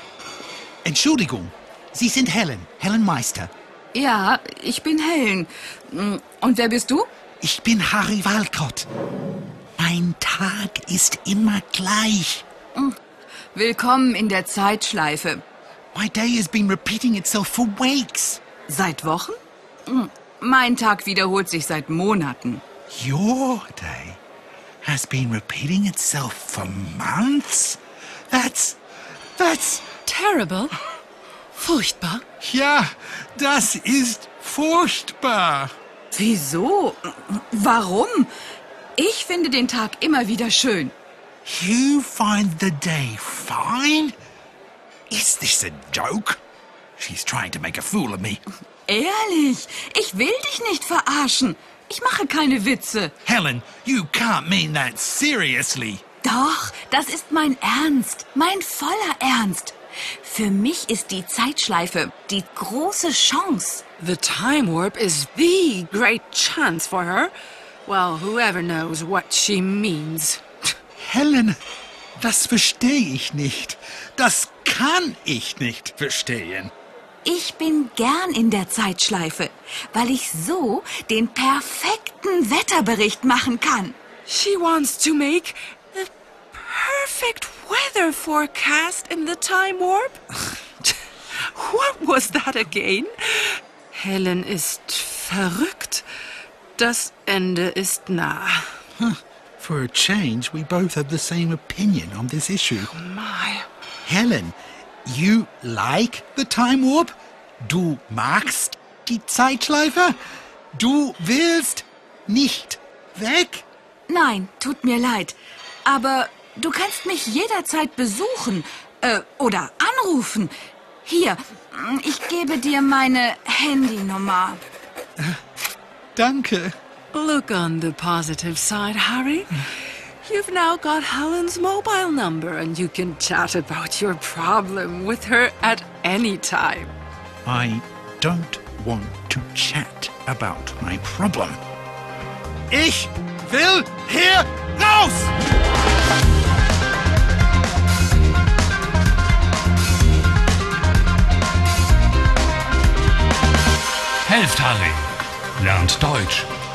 Entschuldigung, Sie sind Helen, Helen Meister. Ja, ich bin Helen. Hm, Und wer bist du? Ich bin Harry Walcott. Mein Tag ist immer gleich. Willkommen in der Zeitschleife. My day has been repeating itself for weeks. Seit Wochen? Hm, Mein Tag wiederholt sich seit Monaten. Your day has been repeating itself for months? That's. That's. Terrible? Furchtbar? Ja, das ist furchtbar. Wieso? Warum? Ich finde den Tag immer wieder schön. You find the day fine? Is this a joke? She's trying to make a fool of me. Ehrlich, ich will dich nicht verarschen. Ich mache keine Witze. Helen, you can't mean that seriously. Doch, das ist mein Ernst, mein voller Ernst. Für mich ist die Zeitschleife die große Chance. The time warp is the great chance for her. Well, whoever knows what she means. Helen, das verstehe ich nicht. Das kann ich nicht verstehen. Ich bin gern in der Zeitschleife, weil ich so den perfekten Wetterbericht machen kann. She wants to make the perfect weather forecast in the time warp. what was that again? Helen ist verrückt. Das Ende ist nah. For a change, we both have the same opinion on this issue. My. Helen, you like the time warp? Du magst die Zeitschleife? Du willst nicht weg? Nein, tut mir leid, aber du kannst mich jederzeit besuchen äh, oder anrufen. Hier, ich gebe dir meine Handynummer. Danke. Look on the positive side, Harry. You've now got Helen's mobile number and you can chat about your problem with her at any time. I don't want to chat about my problem. Ich will hier raus! Helft Harry. Lernt Deutsch.